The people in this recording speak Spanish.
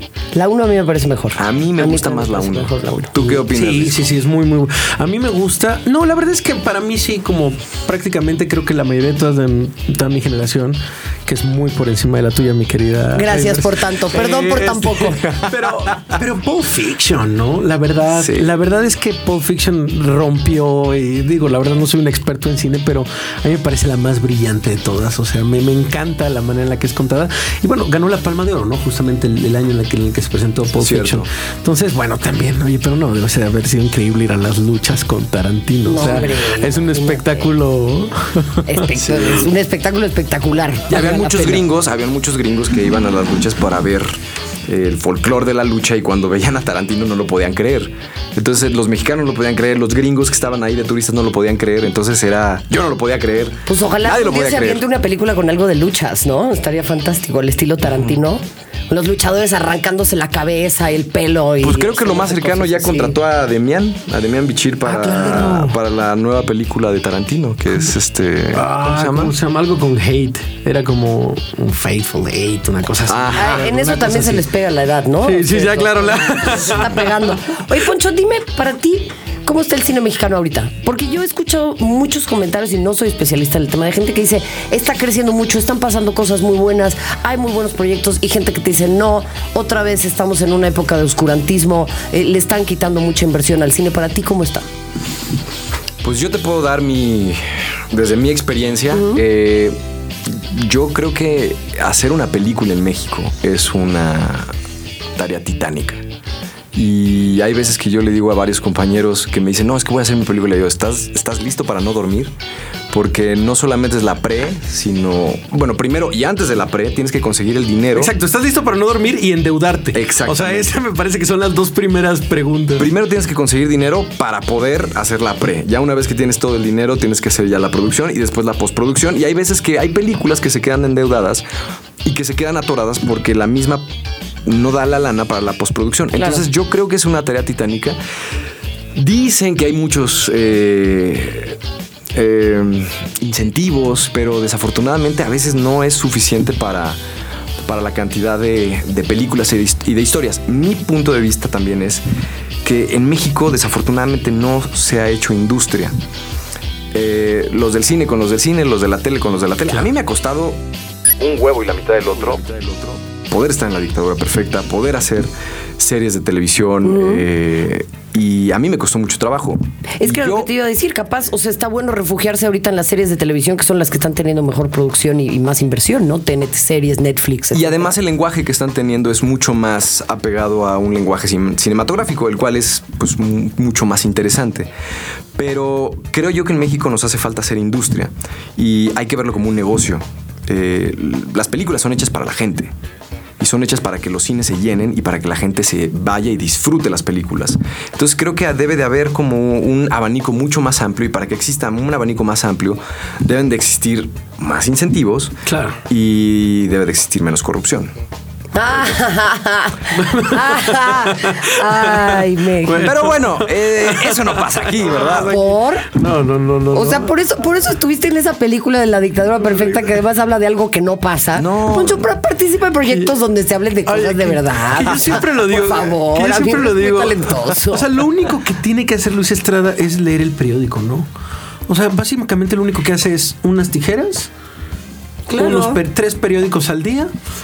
La 1 a mí me parece mejor. A mí me gusta también más la me parece 1. Mejor la 1. ¿Tú qué opinas? Sí, Luis? sí, sí, es muy, muy bueno. A mí me gusta. No, la verdad es que para mí sí, como prácticamente creo que la mayoría de todas de toda mi generación, que es muy por encima de la tuya, mi querida. Este, Gracias Reimers. por tanto. Perdón por tan poco. Pero, pero Pulp Fiction, ¿no? La verdad, Sí. la verdad es que Pulp Fiction rompió, y digo, la verdad no soy un experto en cine, pero a mí me parece la más brillante de todas. O sea, me, me encanta la manera en la que es contada. Y bueno, ganó la Palma de Oro, ¿no? Justamente el, el año en, la que, en el que se presentó Pulp Cierto. Fiction. Entonces, bueno, también, oye, pero no, debe ser de haber sido increíble ir a las luchas con Tarantino. No, o sea, hombre, es un imagínate. espectáculo. Espectac- Es un espectáculo espectacular. habían Vale la muchos pena. gringos, habían muchos gringos que iban a las luchas para ver el folclore de la lucha y cuando veían a Tarantino no lo podían creer. Entonces los mexicanos no lo podían creer, los gringos que estaban ahí de turistas no lo podían creer, entonces era yo no lo podía creer. Pues ojalá nadie un lo día podía se aviente creer. una película con algo de luchas, ¿no? Estaría fantástico, al estilo Tarantino. Los luchadores arrancándose la cabeza, el pelo y. Pues creo que lo sí, más cercano cosas ya así. Ah, contrató a Demian, a Demian Bichir para, para la nueva película de Tarantino, que es este ¿cómo Ah, se llama? Ah, ¿Cómo se llama? Algo con hate. Era como un faithful hate, una cosa así. Ah. Ah, en eso también se les pega la edad, ¿no? Sí, sí, ya, claro, la- Se está pegando. Oye, Poncho, dime para ti, ¿cómo está el cine mexicano ahorita? Porque yo he escuchado muchos comentarios y no soy especialista en el tema de gente que dice, está creciendo mucho, están pasando cosas muy buenas, hay muy buenos proyectos y gente que te dice, no, otra vez estamos en una época de oscurantismo, eh, le están quitando mucha inversión al cine. Para ti, ¿cómo está? Pues yo te puedo dar mi. Desde mi experiencia, eh, yo creo que hacer una película en México es una tarea titánica. Y hay veces que yo le digo a varios compañeros que me dicen, no, es que voy a hacer mi película. Y yo, ¿estás, estás listo para no dormir? Porque no solamente es la pre, sino, bueno, primero y antes de la pre tienes que conseguir el dinero. Exacto, estás listo para no dormir y endeudarte. Exactamente. O sea, esas me parece que son las dos primeras preguntas. Primero tienes que conseguir dinero para poder hacer la pre. Ya una vez que tienes todo el dinero, tienes que hacer ya la producción y después la postproducción. Y hay veces que hay películas que se quedan endeudadas y que se quedan atoradas porque la misma no da la lana para la postproducción. Entonces yo creo que es una tarea titánica. Dicen que hay muchos eh, eh, incentivos, pero desafortunadamente a veces no es suficiente para, para la cantidad de, de películas y de, hist- y de historias. Mi punto de vista también es que en México desafortunadamente no se ha hecho industria. Eh, los del cine con los del cine, los de la tele con los de la tele. A mí me ha costado un huevo y la mitad del otro. Poder estar en la dictadura perfecta, poder hacer series de televisión. eh, y a mí me costó mucho trabajo. Es que era Yo- lo que te iba a decir, capaz, o sea, está bueno refugiarse ahorita en las series de televisión que son las que están teniendo mejor producción y, y más inversión, ¿no? TNT series, Netflix. Y etcétera. además el lenguaje que están teniendo es mucho más apegado a un lenguaje cin- cinematográfico, el cual es pues, mu- mucho más interesante. Pero creo yo que en México nos hace falta hacer industria y hay que verlo como un negocio. Eh, las películas son hechas para la gente y son hechas para que los cines se llenen y para que la gente se vaya y disfrute las películas. Entonces creo que debe de haber como un abanico mucho más amplio y para que exista un abanico más amplio deben de existir más incentivos Claro. y debe de existir menos corrupción. Ah, Ay, me. Pero bueno, eh, eso no pasa aquí, ¿verdad? ¿Por? No, no, no, no. O sea, por eso, por eso estuviste en esa película de la dictadura perfecta que además habla de algo que no pasa. No. Poncho, pero participa en proyectos donde se hablen de cosas Oye, de que- verdad. que yo siempre lo digo. Por favor, que yo a mí siempre eres lo muy digo. talentoso. O sea, lo único que tiene que hacer Luis Estrada es leer el periódico, ¿no? O sea, básicamente lo único que hace es unas tijeras, Claro. unos per- tres periódicos al día